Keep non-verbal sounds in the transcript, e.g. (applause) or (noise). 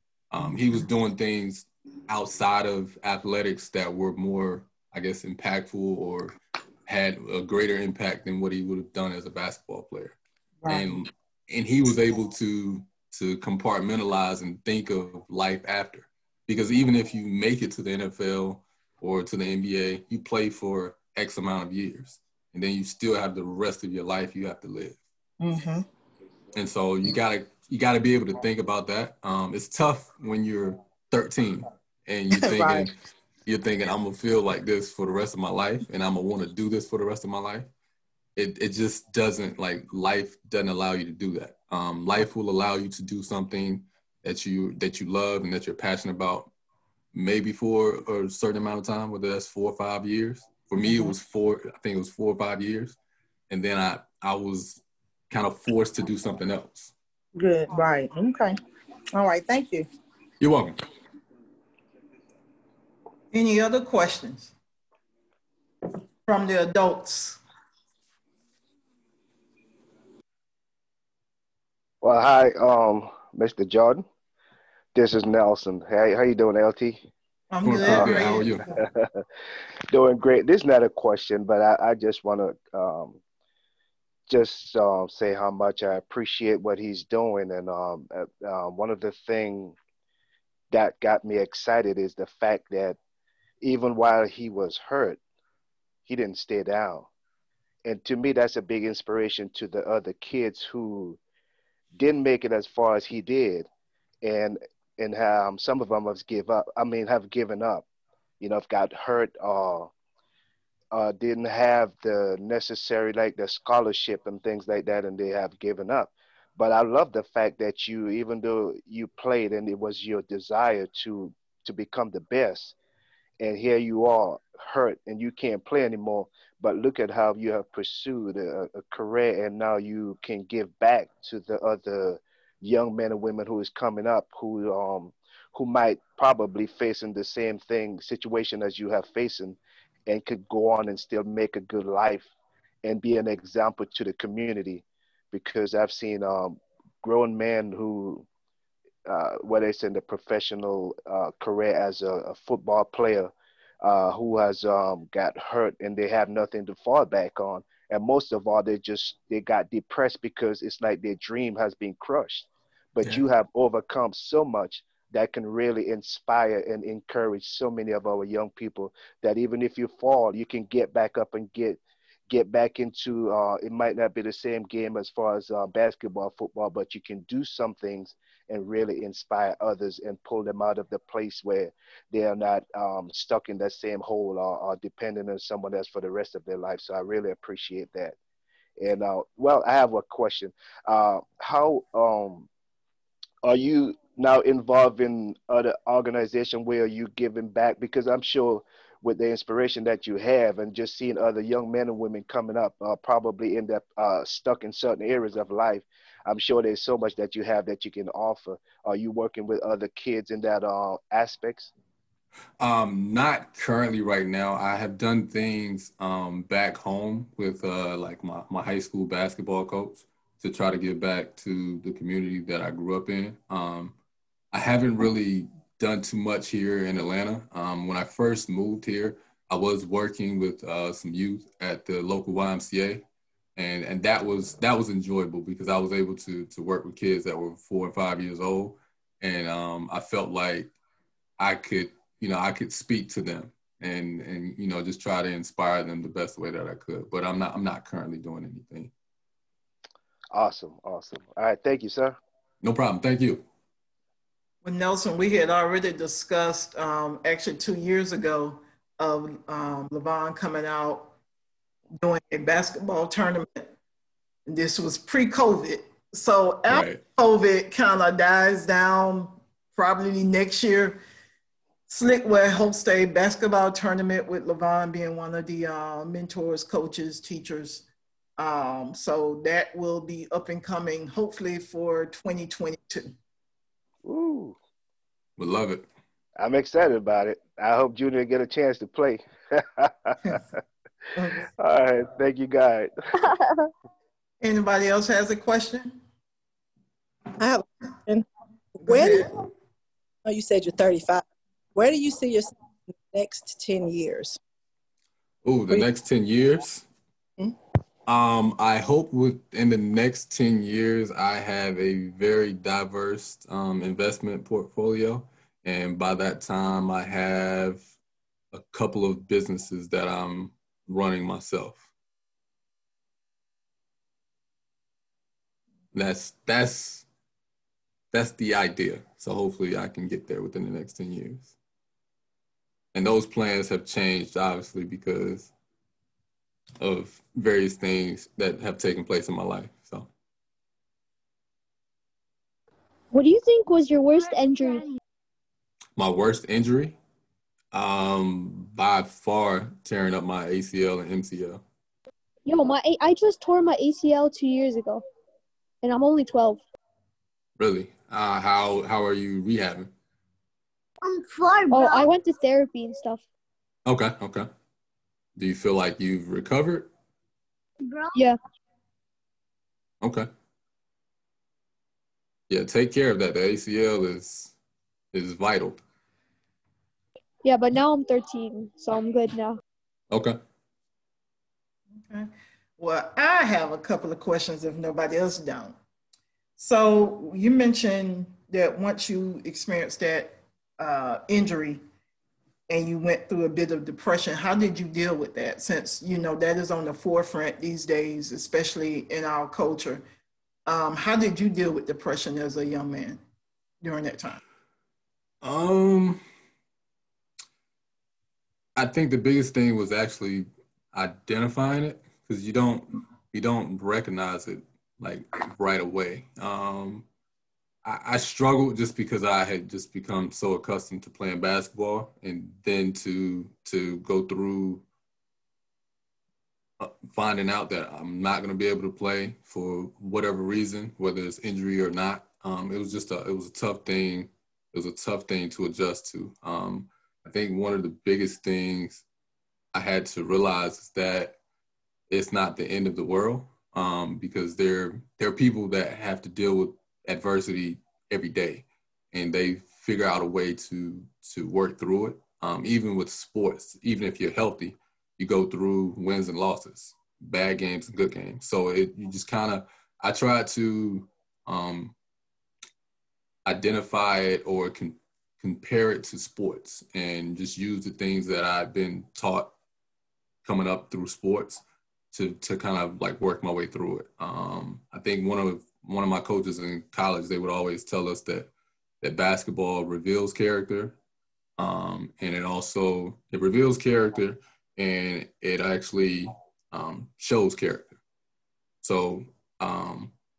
Um, he was doing things outside of athletics that were more, I guess, impactful or had a greater impact than what he would have done as a basketball player Right. and and he was able to to compartmentalize and think of life after because even if you make it to the NFL or to the NBA you play for x amount of years and then you still have the rest of your life you have to live Mm-hmm. and so you gotta you gotta be able to think about that um, it's tough when you're 13 and you're (laughs) thinking Right. you're thinking i'm gonna feel like this for the rest of my life and i'm gonna want to do this for the rest of my life it, it just doesn't like life doesn't allow you to do that um, life will allow you to do something that you that you love and that you're passionate about maybe for a certain amount of time whether that's four or five years for me it Mhm. was four i think it was four or five years and then i i was kind of forced to do something else Good. Right. Okay. All right. Thank you. you're welcome Any other questions? from the adults. Well, hi, um, Mr. Jordan. This is Nelson. Hey, how you doing, LT? I'm Doing good. good. How are you? (laughs) doing great. This is not a question, but I, I just want to um, just um, say how much I appreciate what he's doing. And um, uh, uh, one of the things that got me excited is the fact that even while he was hurt, he didn't stay down. And to me, that's a big inspiration to the other kids who didn't make it as far as he did, and and um, some of them have give up. I mean, have given up. You know, have got hurt or uh, didn't have the necessary like the scholarship and things like that, and they have given up. But I love the fact that you, even though you played and it was your desire to to become the best, and here you are hurt and you can't play anymore. But look at how you have pursued a, a career, and now you can give back to the other young men and women who is coming up who um who might probably facing the same thing situation as you have facing and could go on and still make a good life and be an example to the community because I've seen um, grown men who uh, whether it's in the professional uh, career as a, a football player uh, who has um, got hurt and they have nothing to fall back on and most of all they just they got depressed because it's like their dream has been crushed but Yeah. you have overcome so much that can really inspire and encourage so many of our young people that even if you fall you can get back up and get get back into uh, it might not be the same game as far as uh, basketball football but you can do some things and really inspire others and pull them out of the place where they are not um, stuck in that same hole or, or dependent on someone else for the rest of their life. So i really appreciate that. And uh, well i have a question. Uh, how um, are you now involved in other organization where you giving back? Because i'm sure with the inspiration that you have and just seeing other young men and women coming up uh, probably end up uh, stuck in certain areas of life i'm sure there's so much that you have that you can offer are you working with other kids in that uh, aspects Um, not currently right now. I have done things um back home with uh like my, my high school basketball coach to try to give back to the community that I grew up in. Um, I haven't really done too much here in Atlanta. Um, when I first moved here, I was working with uh, some youth at the local YMCA, and and that was that was enjoyable because I was able to to work with kids that were four and five years old, and um, I felt like I could you know I could speak to them and and you know just try to inspire them the best way that I could. But I'm not I'm not currently doing anything. awesome awesome all right thank you sir No problem. Thank you. With Nelson, we had already discussed, um, actually two years ago, of um, Le'Vonn coming out doing a basketball tournament. And this was pre-COVID. So after Right. COVID kind of dies down, probably next year, SLYC will host a basketball tournament with Le'Vonn being one of the uh, mentors, coaches, teachers. Um, so that will be up and coming, hopefully for 2022. Ooh, Would love it. i'm excited about it i hope junior get a chance to play (laughs) all right thank you guys (laughs) Anybody else has a question? I have a question. Go Where do ahead. you, oh, you said you're 35. Where do you see yourself in the next 10 years? Oh, the Wait. next 10 years? Um, I hope within the next 10 years, I have a very diverse um, investment portfolio. And by that time, I have a couple of businesses that I'm running myself. That's that's that's the idea. So hopefully I can get there within the next 10 years. And those plans have changed obviously because of various things that have taken place in my life. So What do you think was your worst injury? my worst injury, um, by far tearing up my ACL and MCL. Yo, my I just tore my ACL two years ago, and I'm only 12. Really? Uh, how how are you rehabbing? I'm far, Oh. I went to therapy and stuff. Okay, okay. Do you feel like you've recovered? Yeah. Okay. Yeah, take care of that. The ACL is is vital. Yeah, but now I'm 13, so I'm good now. Okay. Okay. Well, I have a couple of questions if nobody else don't. So you mentioned that once you experienced that uh, injury and you went through a bit of depression, how did you deal with that? Since you know that is on the forefront these days, especially in our culture. Um, how did you deal with depression as a young man during that time? Um, I think the biggest thing was actually identifying it because you don't you don't recognize it like right away. Um, I, I struggled just because I had just become so accustomed to playing basketball, and then to to go through uh, finding out that I'm not going to be able to play for whatever reason, whether it's injury or not. Um, it was just a it was a tough thing. It was a tough thing to adjust to. Um, I think one of the biggest things I had to realize is that it's not the end of the world um, because there there are people that have to deal with adversity every day, and they figure out a way to to work through it. Um, even with sports, even if you're healthy, you go through wins and losses, bad games and good games. So it you just kind of I try to um, identify it or can compare it to sports and just use the things that I've been taught coming up through sports to to kind of like work my way through it. Um, I think one of one of my coaches in college they would always tell us that that basketball reveals character, um, and it also it reveals character and it actually um, shows character. So um,